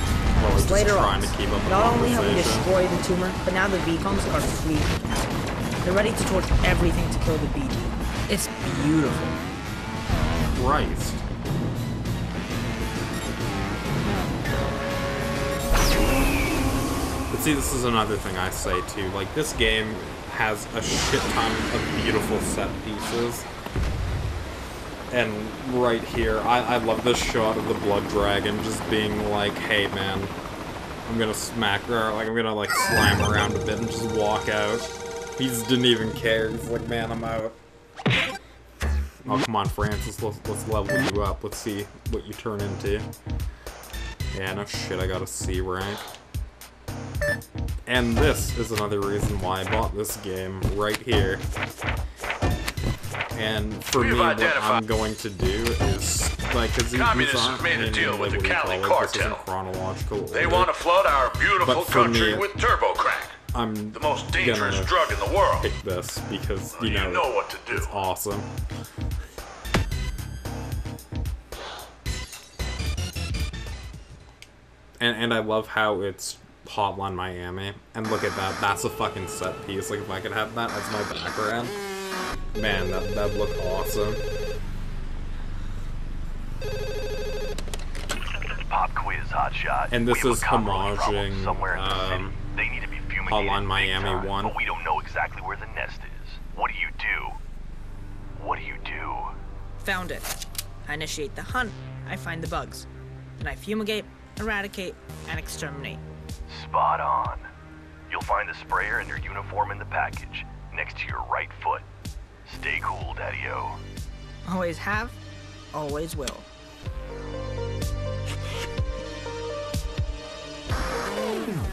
Well, we're just Later trying on, to keep up not only have we destroyed the tumor, but now the Vikongs are free. They're ready to torch everything to kill the BD. It's beautiful. Christ. But see, this is another thing I say too. Like, this game has a shit ton of beautiful set pieces. And right here, I, I love this shot of the Blood Dragon just being like, hey man, I'm gonna smack her, like I'm gonna like slam around a bit and just walk out. He just didn't even care. He's like, man, I'm out. Oh, come on, Francis, let's, let's level you up. Let's see what you turn into. Yeah, no shit, I got a C rank. And this is another reason why I bought this game right here. And for We've me, what I'm going to do is, like, because these, Communists have made a deal with the you Cali call it? This isn't cartel. chronological They order. want to flood our beautiful country me, with turbo crack. I'm The most dangerous drug in the world. pick this because, you You know, know what to do. it's awesome. And, and I love how it's Hotline Miami. And look at that, that's a fucking set piece. Like, if I could have that as my background, man, that, that'd look awesome. Pop quiz, hotshot. And this is a homaging, somewhere in the um, city. They need to be fumigated Hotline Miami time, 1. But we don't know exactly where the nest is. What do you do? What do you do? Found it. I initiate the hunt. I find the bugs. Then I fumigate, eradicate, and exterminate. Spot on. You'll find the sprayer and your uniform in the package, next to your right foot. Stay cool, Daddy-O. Always have, always will.